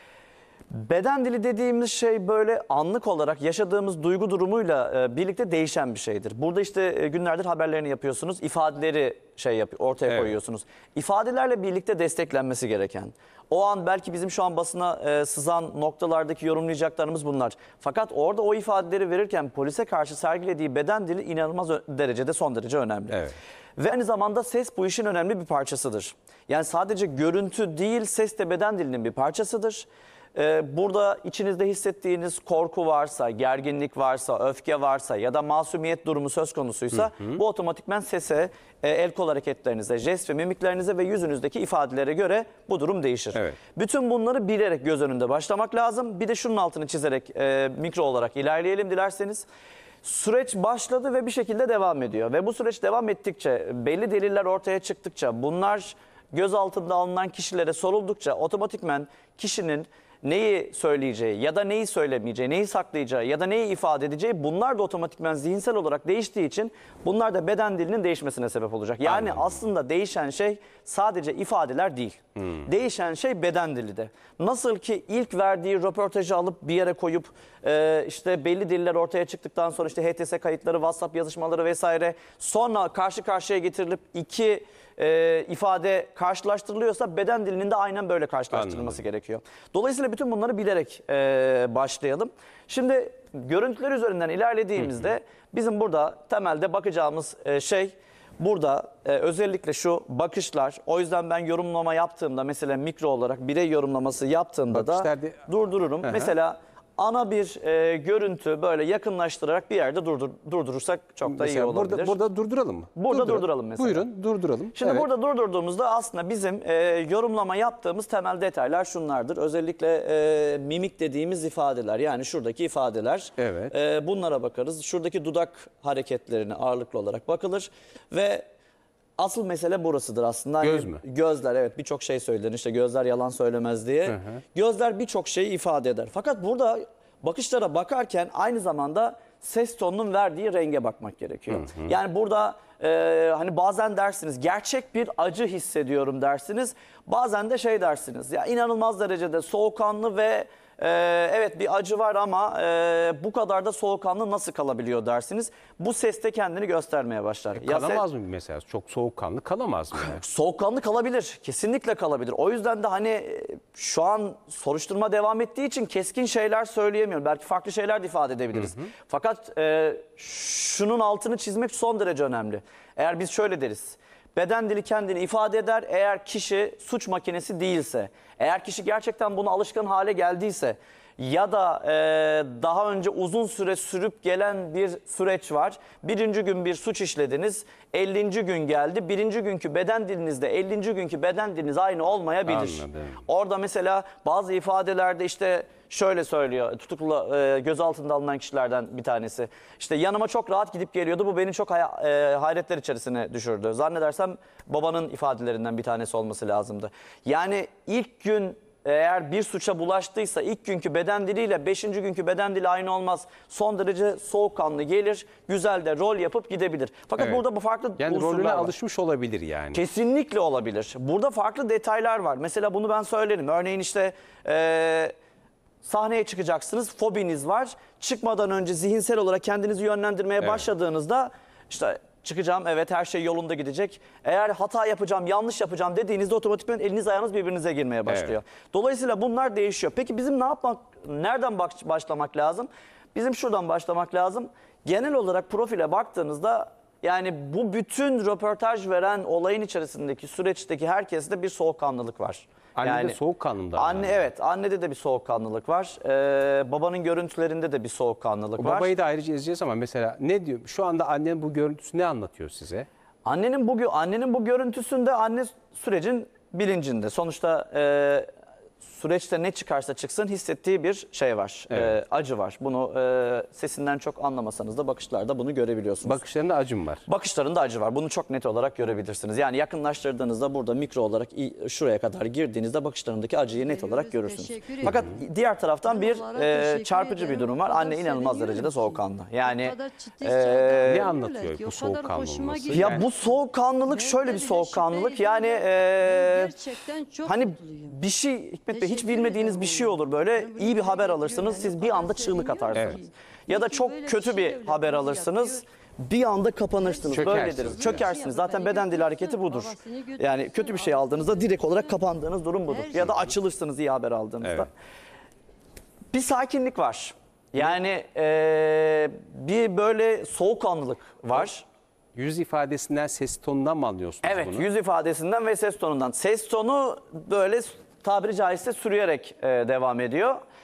Beden dili dediğimiz şey böyle anlık olarak yaşadığımız duygu durumuyla e, birlikte değişen bir şeydir. Burada işte e, günlerdir haberlerini yapıyorsunuz, ifadeleri şey yap ortaya Evet. koyuyorsunuz. İfadelerle birlikte desteklenmesi gereken. O an belki bizim şu an basına e, sızan noktalardaki yorumlayacaklarımız bunlar. Fakat orada o ifadeleri verirken polise karşı sergilediği beden dili inanılmaz derecede son derece önemli. Evet. Ve aynı zamanda ses bu işin önemli bir parçasıdır. Yani sadece görüntü değil ses de beden dilinin bir parçasıdır. Ee, burada içinizde hissettiğiniz korku varsa, gerginlik varsa, öfke varsa ya da masumiyet durumu söz konusuysa bu otomatikmen sese, e, el kol hareketlerinize, jest ve mimiklerinize ve yüzünüzdeki ifadelere göre bu durum değişir. Evet. Bütün bunları bilerek göz önünde başlamak lazım. Bir de şunun altını çizerek e, mikro olarak ilerleyelim dilerseniz. Süreç başladı ve bir şekilde devam ediyor. Ve bu süreç devam ettikçe, belli deliller ortaya çıktıkça, bunlar gözaltında alınan kişilere soruldukça otomatikmen kişinin neyi söyleyeceği ya da neyi söylemeyeceği, neyi saklayacağı ya da neyi ifade edeceği bunlar da otomatikmen zihinsel olarak değiştiği için bunlar da beden dilinin değişmesine sebep olacak. Yani aslında değişen şey sadece ifadeler değil. Değişen şey beden dili de. Nasıl ki ilk verdiği röportajı alıp bir yere koyup e, işte belli diller ortaya çıktıktan sonra işte HTS kayıtları, WhatsApp yazışmaları vesaire sonra karşı karşıya getirilip iki e, ifade karşılaştırılıyorsa beden dilinin de aynen böyle karşılaştırılması gerekiyor. Dolayısıyla bütün bunları bilerek e, başlayalım. Şimdi görüntüler üzerinden ilerlediğimizde bizim burada temelde bakacağımız e, şey burada e, özellikle şu bakışlar. O yüzden ben yorumlama yaptığımda mesela mikro olarak birey yorumlaması yaptığımda da Bakışlar de- durdururum. Mesela ana bir e, görüntü böyle yakınlaştırarak bir yerde durdur, durdurursak çok da iyi Mesela olabilir. burada, burada durduralım mı? Burada durduralım mesela. Buyurun durduralım. Şimdi Evet. burada durdurduğumuzda aslında bizim e, yorumlama yaptığımız temel detaylar şunlardır. Özellikle e, mimik dediğimiz ifadeler yani şuradaki ifadeler. Evet. E, bunlara bakarız. Şuradaki dudak hareketlerine ağırlıklı olarak bakılır ve asıl mesele burasıdır aslında. Hani Göz mü? Gözler evet birçok şey söylenir işte gözler yalan söylemez diye. Gözler birçok şeyi ifade eder. Fakat burada bakışlara bakarken aynı zamanda ses tonunun verdiği renge bakmak gerekiyor. Yani burada e, hani bazen dersiniz gerçek bir acı hissediyorum dersiniz. Bazen de şey dersiniz ya inanılmaz derecede soğukkanlı ve e, evet bir acı var ama e, bu kadar da soğukkanlı nasıl kalabiliyor dersiniz. Bu ses de kendini göstermeye başlar. Ya se- Kalamaz mı mesela? Çok soğukkanlı kalamaz mı? soğukkanlı kalabilir. Kesinlikle kalabilir. O yüzden de hani e, şu an soruşturma devam ettiği için keskin şeyler söyleyemiyorum. Belki farklı şeyler de ifade edebiliriz. Fakat e, şunun altını çizmek son derece önemli. Eğer biz şöyle deriz. Beden dili kendini ifade eder eğer kişi suç makinesi değilse. Eğer kişi gerçekten buna alışkın hale geldiyse ya da e, daha önce uzun süre sürüp gelen bir süreç var. Birinci gün bir suç işlediniz, 50. gün geldi. Birinci günkü beden dilinizde 50. günkü beden diliniz aynı olmayabilir. Anladım. Orada mesela bazı ifadelerde işte şöyle söylüyor tutuklu e, gözaltında alınan kişilerden bir tanesi. İşte yanıma çok rahat gidip geliyordu bu beni çok hay- e, hayretler içerisine düşürdü. Zannedersem babanın ifadelerinden bir tanesi olması lazımdı. Yani ilk gün eğer bir suça bulaştıysa ilk günkü beden diliyle beşinci günkü beden dili aynı olmaz. Son derece soğukkanlı gelir, güzel de rol yapıp gidebilir. Fakat Evet. burada bu farklı Yani unsurlar rolüne var. alışmış olabilir yani. Kesinlikle olabilir. Burada farklı detaylar var. Mesela bunu ben söylerim. Örneğin işte e, sahneye çıkacaksınız, fobiniz var. Çıkmadan önce zihinsel olarak kendinizi yönlendirmeye başladığınızda işte çıkacağım evet her şey yolunda gidecek. Eğer hata yapacağım, yanlış yapacağım dediğinizde otomatikman eliniz ayağınız birbirinize girmeye başlıyor. Dolayısıyla bunlar değişiyor. Peki bizim ne yapmak, nereden başlamak lazım? Bizim şuradan başlamak lazım. Genel olarak profile baktığınızda yani bu bütün röportaj veren olayın içerisindeki süreçteki herkeste bir soğukkanlılık var. Annede yani, soğukkanlı mı Anne davranıyor? evet annede de bir soğukkanlılık var. Ee, babanın görüntülerinde de bir soğukkanlılık var. Babayı da ayrıca izleyeceğiz ama mesela ne diyor? Şu anda annenin bu görüntüsü ne anlatıyor size? Annenin bu annenin bu görüntüsünde anne sürecin bilincinde. Sonuçta e, süreçte ne çıkarsa çıksın hissettiği bir şey var. Evet. Ee, acı var. Bunu e, sesinden çok anlamasanız da bakışlarda bunu görebiliyorsunuz. Bakışlarında acım var. Bakışlarında acı var. Bunu çok net olarak görebilirsiniz. Yani yakınlaştırdığınızda burada mikro olarak şuraya kadar girdiğinizde bakışlarındaki acıyı net olarak Görüyoruz, görürsünüz. Fakat diğer taraftan bir olarak e, çarpıcı bir ederim. durum var. Anne inanılmaz derecede soğukkanlı. Yani e, Ne anlatıyor bu o kadar soğukkanlı hoşuma olması? gidiyor. ya bu soğukkanlılık şöyle bir soğukkanlılık. Yani e, gerçekten çok Hani mutluyum. bir şey Hikmet Bey hiç bilmediğiniz bir şey olur böyle iyi bir haber alırsınız siz bir anda çığlık atarsınız. ki. Ya da çok kötü şey bir evladımız haber alırsınız. Bir anda kapanırsınız. Çökersiniz. Böyledir. Çökersiniz. Zaten beden dili hareketi budur. Yani kötü bir şey aldığınızda direkt olarak kapandığınız durum budur. Ya da şey. açılırsınız iyi haber aldığınızda. Evet. Bir sakinlik var. Yani eee, bir böyle soğukkanlılık var. Yüz ifadesinden, ses tonundan mı anlıyorsunuz Evet, bunu? yüz ifadesinden ve ses tonundan. Ses tonu böyle tabiri caizse sürüyerek e, devam ediyor.